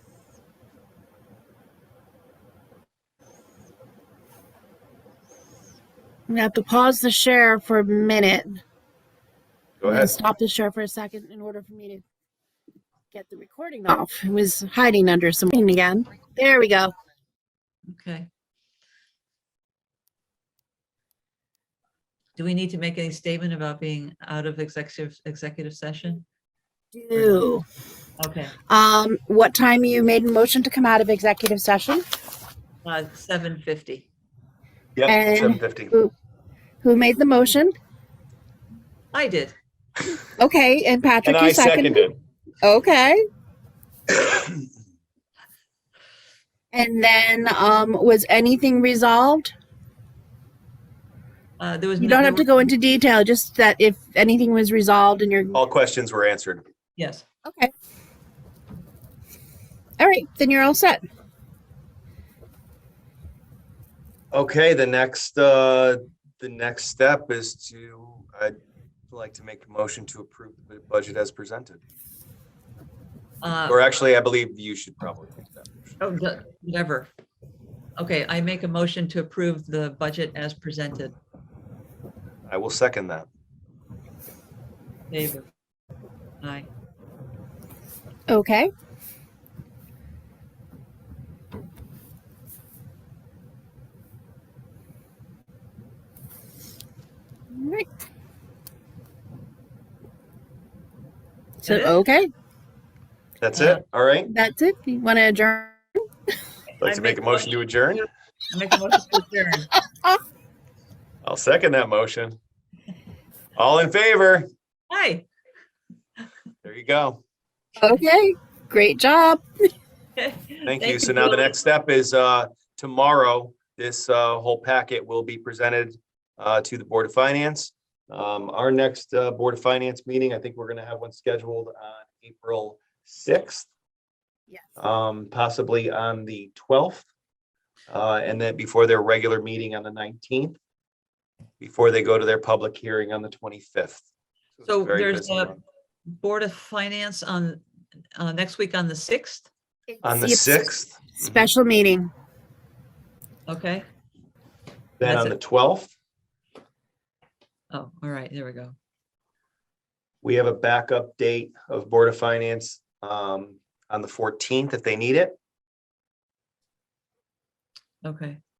I'm gonna have to pause the share for a minute. Go I'm gonna ahead. Stop the share for a second in order for me to get the recording off. It was hiding under something again. There we go. Okay. Do we need to make any statement about being out of executive, executive session? Do. Okay, Um, what time you made a motion to come out of executive session? uh, seven fifty. Yep, and- seven fifty. Who made the motion? I did. Okay, and Patrick, And you I seconded. Okay. and then, um, was anything resolved? Uh, there was. You no- don't there have to were- go into detail, just that if anything was resolved and you're All questions were answered. Yes. okay. All right, then you're all set. Okay, the next, uh, the next step is to, I'd like to make a motion to approve the budget as presented. Uh, Or actually, I believe you should probably make that. motion. Oh, the- whatever. Okay, I make a motion to approve the budget as presented. I will second that. Favor. Aye. Okay. All right. So, it? okay, That's it? All right? that's it. You want to adjourn? I'd Like to make a motion to adjourn? I make a motion to adjourn. I'll second that motion. All in favor? Aye. There you go. Okay, great job. Thank you. So now the next step is uh, tomorrow, this uh, whole packet will be presented uh, to the Board of Finance. Um, Our next uh, Board of Finance meeting, I think we're going to have one scheduled on April 6th, Yes. um, possibly on the 12th. uh, And then before their regular meeting on the 19th, before they go to their public hearing on the 25th. it's So very there's busy a- month. Board of Finance on, uh, next week on the sixth, On the It's 6th, Special meeting. okay? then That's on it. the 12th, Oh, all right, there we go. We have a backup date of Board of Finance um, on the fourteenth if they need it. Okay,